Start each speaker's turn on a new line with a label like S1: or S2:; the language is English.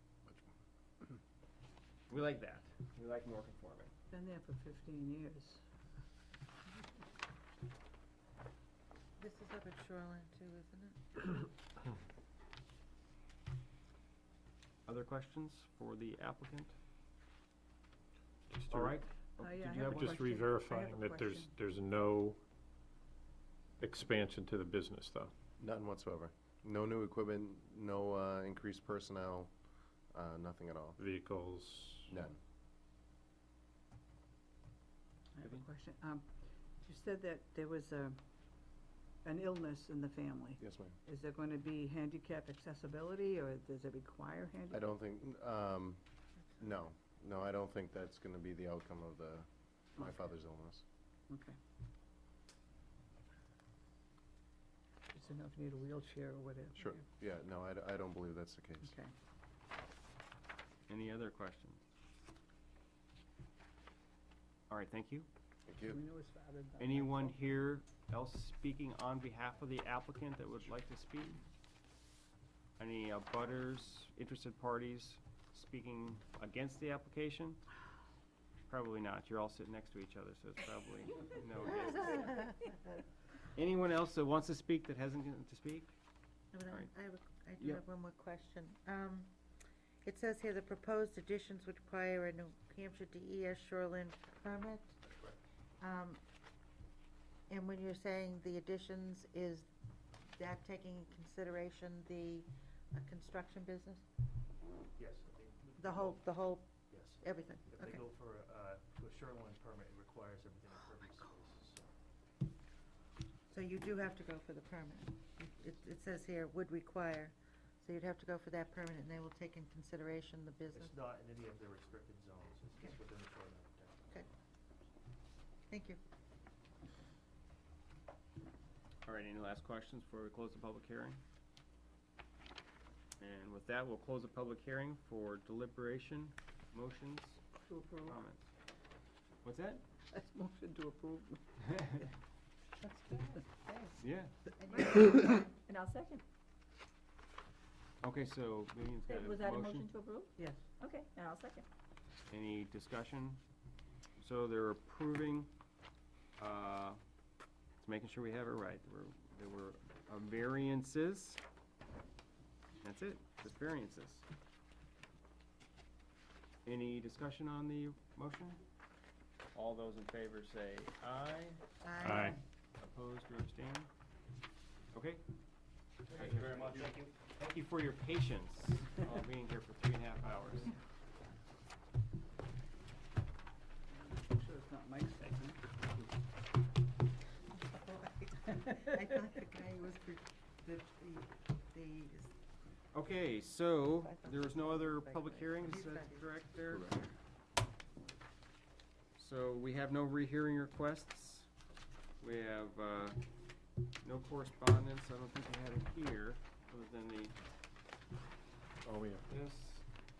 S1: We like that. We like more conforming.
S2: Been there for fifteen years.
S3: This is up at Shoreline too, isn't it?
S1: Other questions for the applicant?
S4: Just to-
S1: All right?
S2: Oh,
S1: Oh,
S2: yeah, I
S1: Did you
S2: have
S1: have
S2: a
S1: one?
S4: Just
S2: question. I have a
S4: re-verifying that there's,
S2: question.
S4: there's no expansion to the business, though.
S5: None whatsoever. No new equipment, no uh, increased personnel, uh, nothing at all.
S4: Vehicles.
S5: None.
S2: I have
S1: Vivian?
S2: a question. Um, you said that there was a, an illness in the family.
S5: Yes, ma'am.
S2: Is there gonna be handicap accessibility, or does it require handicap?
S5: I don't think, um, no, no, I don't think that's gonna be the outcome of the, my
S2: Okay.
S5: father's illness.
S2: Okay. Just enough need a wheelchair or whatever.
S5: Sure, yeah, no, I, d- I don't believe that's the case.
S2: Okay.
S1: Any other questions? All right, thank you.
S5: Thank
S2: We
S5: you.
S2: know his father died.
S1: Anyone here else speaking on behalf of the applicant that would like to speak? Any uh, butters, interested parties speaking against the application? Probably not. You're all sitting next to each other, so it's probably no against. Anyone else that wants to speak that hasn't gotten to speak?
S3: But
S1: Alright.
S3: I- I have, a- I do
S1: Yep.
S3: have one more question. Um, It says here the proposed additions would require a New Hampshire DES shoreline permit. Um, And when you're saying the additions, is that taking into consideration the uh, construction business?
S6: Yes. if they- if
S3: The
S6: they
S3: whole,
S6: go-
S3: the whole,
S6: Yes.
S3: everything?
S6: If they
S3: Okay. Oh,
S6: go for, uh, to a shoreline permit, it requires everything in pervious space, so.
S3: So you do have to go for the permit. It, it says here, would require, so you'd have to go for that permit, and they will take in consideration the business.
S6: It's not in any of the restricted zones, it's just within the shoreline protection.
S3: Thank you.
S1: All right, any last questions before we close the public hearing? And with that, we'll close the public hearing for deliberation, motions,
S2: To approve.
S1: comments. What's that?
S2: That's motion to approve.
S7: That's good,
S1: Yeah.
S7: thanks. And I'll second.
S1: Okay, so Vivian's got a motion.
S7: Was that a motion to approve?
S2: Yes.
S7: Okay, and I'll second.
S1: Any discussion? So they're approving, uh, it's making sure we have it right. There were, there were uh, variances. That's it, just variances. Any discussion on the motion? All those in favor say aye,
S3: Aye.
S1: opposed or abstained? Okay. Thank you very much. Thank you for your patience, all being here for three and a half hours.
S2: I'm sure it's not Mike's second.
S3: I thought the guy who was the, the, the- the,
S1: Okay, so there was no other public hearings, is that correct there? So we have no rehearing requests. We have, uh, no correspondence. I don't think we had it here, other than the,
S5: Oh, yeah.
S1: this.